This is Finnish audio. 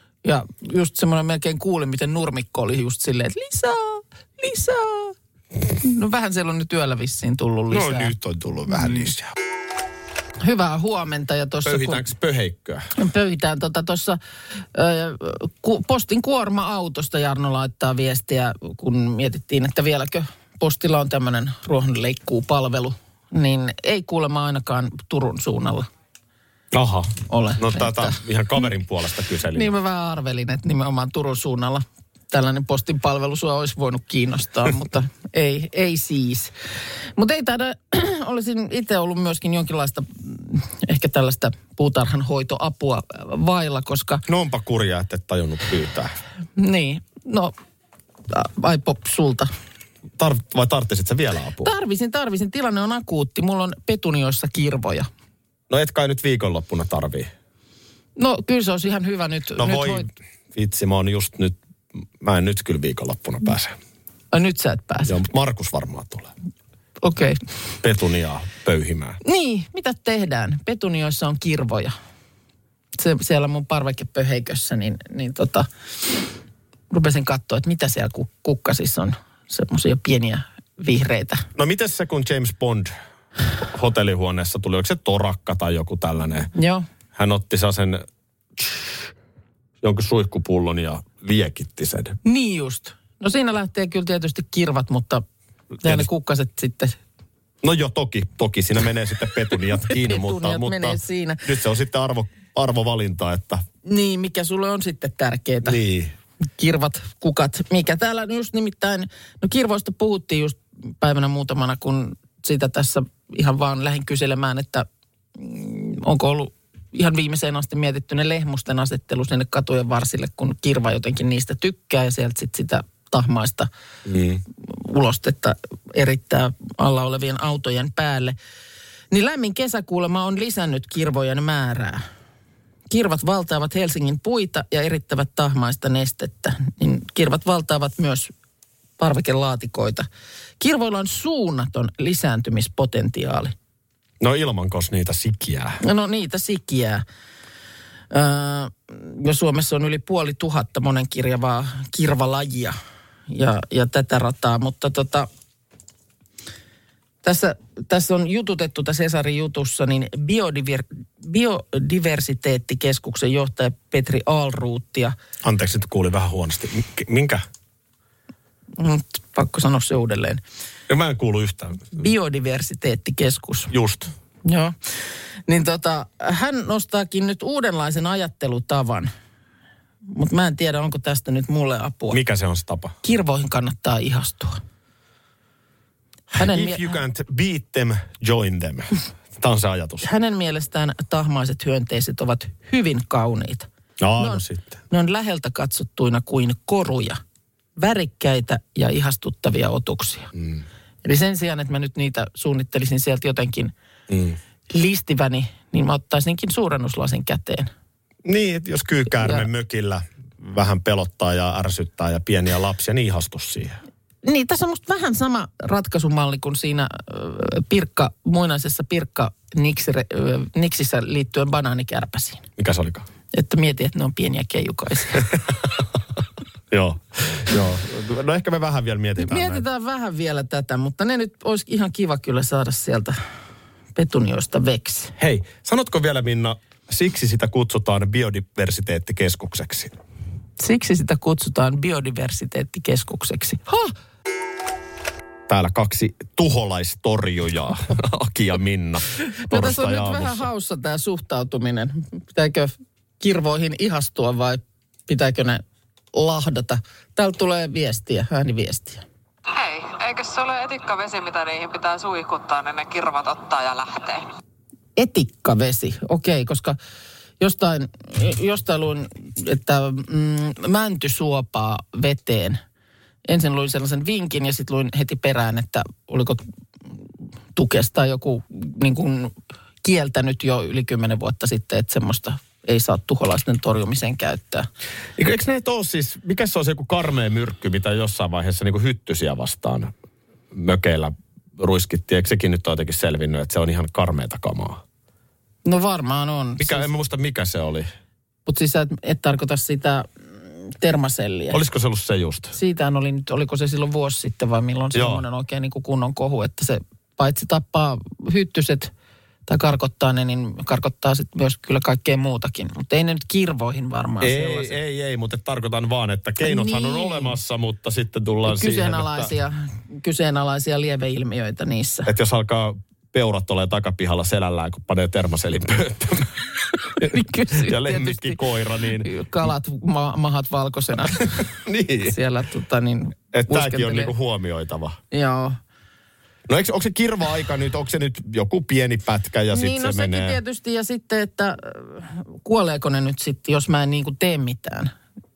Ja just semmoinen melkein kuulin, miten nurmikko oli just silleen, että lisää, lisää. No vähän siellä on nyt yöllä vissiin tullut No lisää. Mm. nyt on tullut vähän lisää. Hyvää huomenta ja tuossa Pöyhitäänkö pöheikköä? kun pöyhitään tuossa tota, tuossa postin kuorma-autosta Jarno laittaa viestiä, kun mietittiin, että vieläkö postilla on tämmöinen ruohonleikkuupalvelu, niin ei kuulemma ainakaan Turun suunnalla Aha. ole. No Että- tätä ihan kaverin puolesta kyselin. Niin mä vähän arvelin, että nimenomaan Turun suunnalla tällainen postin palvelu sua olisi voinut kiinnostaa, mutta ei, ei siis. Mutta ei taida, olisin itse ollut myöskin jonkinlaista mm, ehkä tällaista puutarhan hoitoapua vailla, koska No onpa kurjaa, että et tajunnut pyytää. niin, no ai pop sulta. Tar- vai tarttisit sä vielä apua? Tarvisin, tarvisin. Tilanne on akuutti. Mulla on petunioissa kirvoja. No et kai nyt viikonloppuna tarvii. No kyllä se olisi ihan hyvä nyt. No nyt, voi, voit- vitsi, mä oon just nyt, mä en nyt kyllä viikonloppuna pääse. Ai, nyt sä et pääse. Joo, mutta Markus varmaan tulee. Okei. Petuniaa pöyhimään. Niin, mitä tehdään? Petunioissa on kirvoja. Se, siellä mun parvekepöheikössä, niin, niin tota, rupesin katsoa, että mitä siellä ku- kukkasissa on. Semmoisia pieniä vihreitä. No miten se, kun James Bond hotellihuoneessa tuli, oliko se torakka tai joku tällainen? Joo. Hän otti sen jonkun suihkupullon ja liekitti sen. Niin just. No siinä lähtee kyllä tietysti kirvat, mutta ja ne Tietysti. kukkaset sitten. No joo, toki, toki siinä menee sitten petuniat kiinni, mutta, Petuniat mutta menee siinä. nyt se on sitten arvo, arvovalinta, että Niin, mikä sulle on sitten tärkeää? niin. kirvat, kukat, mikä täällä just nimittäin, no kirvoista puhuttiin just päivänä muutamana, kun sitä tässä ihan vaan lähin kyselemään, että mm, onko ollut ihan viimeiseen asti mietitty ne lehmusten asettelu sinne katujen varsille, kun kirva jotenkin niistä tykkää ja sieltä sit sitä tahmaista Mm. ulostetta erittää alla olevien autojen päälle. Niin lämmin kesäkuulema on lisännyt kirvojen määrää. Kirvat valtaavat Helsingin puita ja erittävät tahmaista nestettä. Niin kirvat valtaavat myös parvekelaatikoita. Kirvoilla on suunnaton lisääntymispotentiaali. No ilmankos niitä sikiää. No niitä sikiää. Öö, ja Suomessa on yli puoli tuhatta monenkirjavaa kirvalajia ja, ja tätä rataa, mutta tota, tässä, tässä on jututettu tässä Esarin jutussa, niin biodiver, biodiversiteettikeskuksen johtaja Petri Aalruuttia. Anteeksi, nyt kuulin vähän huonosti. Mink- Minkä? Nyt mm, pakko sanoa se uudelleen. No, Mä en kuulu yhtään. Biodiversiteettikeskus. Just. Joo. Niin tota, hän nostaakin nyt uudenlaisen ajattelutavan. Mutta mä en tiedä, onko tästä nyt mulle apua. Mikä se on se tapa? Kirvoihin kannattaa ihastua. Hänen, If you mie- can't beat them, join them. Tämä on se ajatus. hänen mielestään tahmaiset hyönteiset ovat hyvin kauniita. No, No. no sitten. Ne on läheltä katsottuina kuin koruja, värikkäitä ja ihastuttavia otuksia. Mm. Eli sen sijaan, että mä nyt niitä suunnittelisin sieltä jotenkin Mm. listiväni, niin mä ottaisinkin suurennuslasin käteen. Niin, että jos kyykäärme Ja- ja. mökillä vähän pelottaa ja ärsyttää ja pieniä lapsia, niin ihastu siihen. Niin, tässä on musta vähän sama ratkaisumalli kuin siinä ö, pirkka, muinaisessa pirkka niksissä liittyen banaanikärpäsiin. Mikä se olikaan? Että mieti, että ne on pieniä keijukaisia. Joo. Joo. No ehkä me vähän vielä mietitään. näitä. Mietitään vähän vielä tätä, mutta ne nyt olisi ihan kiva kyllä saada sieltä petunioista veksi. Hei, sanotko vielä Minna, siksi sitä kutsutaan biodiversiteettikeskukseksi? Siksi sitä kutsutaan biodiversiteettikeskukseksi. Ha! Täällä kaksi tuholaistorjujaa, Aki ja Minna. No tässä on torstai nyt aamussa. vähän haussa tämä suhtautuminen. Pitääkö kirvoihin ihastua vai pitääkö ne lahdata? Täältä tulee viestiä, ääniviestiä. Hei, eikö se ole etikkavesi, mitä niihin pitää suihkuttaa, niin ne kirvat ottaa ja lähtee? Etikkavesi, okei, koska jostain, jostain luin, että mm, mänty suopaa veteen. Ensin luin sellaisen vinkin ja sitten luin heti perään, että oliko tukesta joku niin kuin kieltänyt jo yli kymmenen vuotta sitten, että semmoista ei saa tuholaisten torjumiseen käyttää. Eikö, eikö näitä ole siis, mikä se on se joku karmea myrkky, mitä jossain vaiheessa niin hyttysiä vastaan mökeillä ruiskittiin? Eikö sekin nyt ole jotenkin selvinnyt, että se on ihan karmeita kamaa? No varmaan on. Mikä, en mä muista mikä se oli. Mutta siis sä et, et tarkoita sitä mm, termaselliä. Olisiko se ollut se just? Siitähän oli nyt, oliko se silloin vuosi sitten vai milloin Joo. semmoinen oikein niin kuin kunnon kohu, että se paitsi tappaa hyttyset tai karkottaa ne, niin karkottaa sitten myös kyllä kaikkea muutakin. Mutta ei ne nyt kirvoihin varmaan Ei, sellaisia. ei, ei, mutta tarkoitan vaan, että keinothan niin. on Niin. olemassa, mutta sitten tullaan siihen, että, Kyseenalaisia, kyseenalaisia lieveilmiöitä niissä. että jos alkaa peurat olemaan takapihalla selällään, kun panee termaselin pöytään Niin kysy ja tietysti. lemmikkikoira, niin, Kalat, ma- mahat valkoisena niin. siellä tota niin että tämäkin on uskentelee. niinku huomioitava. Joo. No eikö, onko se kirva-aika nyt, onko se nyt joku pieni pätkä ja sitten niin, no se sekin menee? tietysti. Ja sitten, että äh, kuoleeko ne nyt sitten, jos mä en niin kuin tee mitään.